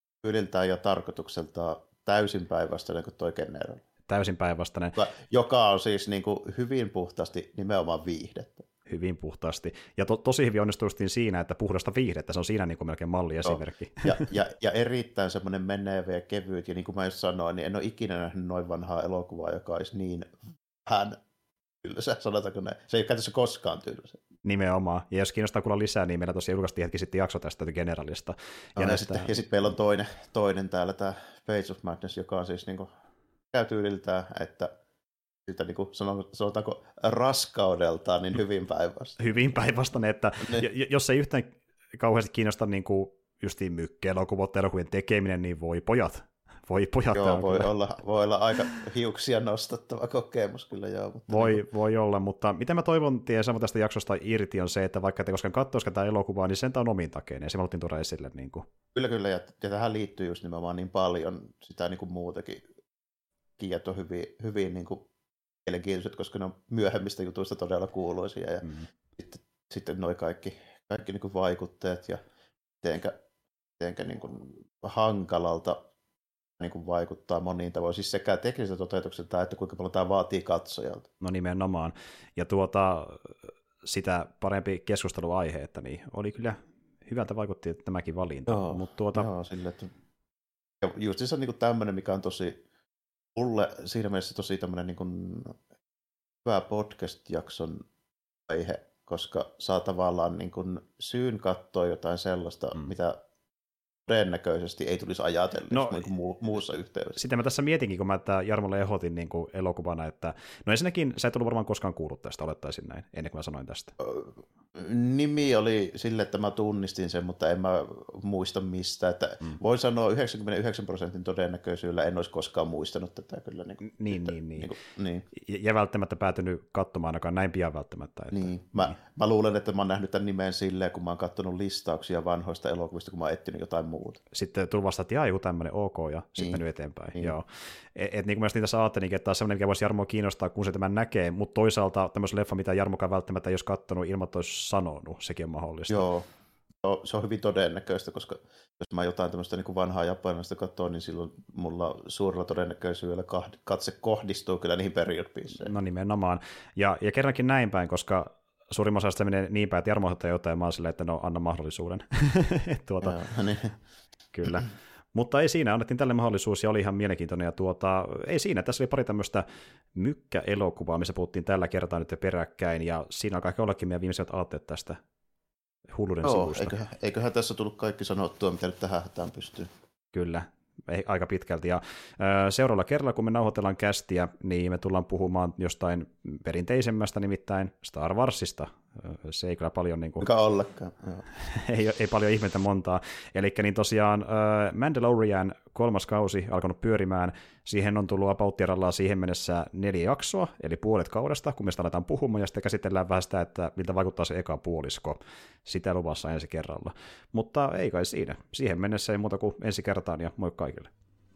yliltään ja tarkoitukseltaan täysin päinvastainen kuin toi Kenner täysin päinvastainen. Joka on siis niin kuin hyvin puhtaasti nimenomaan viihdettä. Hyvin puhtaasti. Ja to, tosi hyvin onnistui siinä, että puhdasta viihdettä, se on siinä niin kuin melkein malliesimerkki. Ja, ja, ja erittäin semmoinen menevä ja kevyt, ja niin kuin mä sanoin, niin en ole ikinä nähnyt noin vanhaa elokuvaa, joka olisi niin vähän tylsä, sanotaanko näin. Se ei ole käytössä koskaan tylsä. Nimenomaan. Ja jos kiinnostaa kuulla lisää, niin meillä tosiaan julkaistiin hetki sitten jakso tästä generalista. Ja, ja, näistä... sitten, ja sitten meillä on toinen, toinen täällä, tämä Page of Madness, joka on siis niin kuin käy tyyliltään, että siltä niin kuin sanotaanko raskaudeltaan niin hyvin päinvastainen. Hyvin päinvastainen, että niin. jos ei yhtään kauheasti kiinnosta niin kuin justiin mykkeelokuvot elokuvien tekeminen, niin voi pojat. Voi pojat. Joo, voi olla, voi olla aika hiuksia nostattava kokemus kyllä joo. Mutta voi, niin voi olla, mutta mitä mä toivon tiedä samoin tästä jaksosta irti on se, että vaikka te koskaan katsoisikaan tätä elokuvaa, niin sen on omin takeen, ja se me haluttiin tuoda esille. Niin kuin. Kyllä, kyllä, ja, ja tähän liittyy just nimenomaan niin paljon sitä niin kuin muutakin kijat on hyvin, hyvin niin kuin mielenkiintoiset, koska ne on myöhemmistä jutuista todella kuuluisia. Ja mm. sitten, sitten noi kaikki, kaikki niin kuin vaikutteet ja mitenkä, mitenkä niin kuin hankalalta niin kuin vaikuttaa moniin tavoin, siis sekä tekniseltä toteutukselta että kuinka paljon tämä vaatii katsojalta. No nimenomaan. Ja tuota, sitä parempi keskusteluaihe, että niin oli kyllä hyvältä vaikutti että tämäkin valinta. Joo, Mut tuota... joo sille, että... Ja just se on niin tämmöinen, mikä on tosi mulle siinä mielessä tosi tämmöinen niin kuin hyvä podcast-jakson aihe, koska saa tavallaan niin kuin syyn katsoa jotain sellaista, mm. mitä todennäköisesti ei tulisi ajatella no, niin kuin muussa yhteydessä. Sitä mä tässä mietinkin, kun mä että Jarmolle ehdotin niin kuin elokuvana, että no ensinnäkin sä et ollut varmaan koskaan kuullut tästä, olettaisin näin, ennen kuin mä sanoin tästä. Nimi oli sille, että mä tunnistin sen, mutta en mä muista mistä. Että mm. Voin sanoa 99 prosentin todennäköisyydellä en olisi koskaan muistanut tätä kyllä. Niin, kuin, niin, että, niin, niin. niin, kuin, niin. Ja välttämättä päätynyt katsomaan ainakaan näin pian välttämättä. Että, niin. Mä, niin. mä luulen, että mä oon nähnyt tämän nimen silleen, kun mä oon katsonut listauksia vanhoista elokuvista, kun mä oon etsinyt jotain muuta. Sitten tuli vasta, että jaa, joku tämmöinen ok, ja sitten niin. mennyt eteenpäin. Niin. Joo. Et, et, niin kuin mä tässä ajattelin, että tämä on semmoinen, mikä voisi Jarmoa kiinnostaa, kun se tämän näkee, mutta toisaalta tämmöisen leffa, mitä Jarmokaan välttämättä ei olisi katsonut ilman, olisi sanonut, sekin on mahdollista. Joo, se on hyvin todennäköistä, koska jos mä jotain tämmöistä niin kuin vanhaa japanilaista katsoin, niin silloin mulla suurella todennäköisyydellä katse kohdistuu kyllä niihin period No nimenomaan. Ja, ja kerrankin näin päin, koska suurimman osasta se menee niin päin, että Jarmo ottaa jotain, ja mä oon silleen, että no anna mahdollisuuden. tuota, Joo, niin. Kyllä. Mutta ei siinä, annettiin tälle mahdollisuus ja oli ihan mielenkiintoinen. Ja tuota, ei siinä, tässä oli pari tämmöistä mykkäelokuvaa, missä puhuttiin tällä kertaa nyt peräkkäin, ja siinä on kaikki ollakin meidän viimeiset aatteet tästä hulluuden Joo, sivusta. Eiköhän, eiköhän tässä tullut kaikki sanottua, mitä nyt tähän hätään pystyy. Kyllä, aika pitkälti. Ja seuraavalla kerralla, kun me nauhoitellaan kästiä, niin me tullaan puhumaan jostain perinteisemmästä, nimittäin Star Warsista. Se ei kyllä paljon... Niin kuin, Mikä ollakaan. ei, ei paljon ihmettä montaa. Eli niin tosiaan Mandalorian kolmas kausi alkanut pyörimään. Siihen on tullut apauttirallaan siihen mennessä neljä jaksoa, eli puolet kaudesta, kun me sitä aletaan puhumaan, ja sitten käsitellään vähän sitä, että miltä vaikuttaa se eka puolisko. Sitä luvassa ensi kerralla. Mutta ei kai siinä. Siihen mennessä ei muuta kuin ensi kertaan, ja moi kaikille.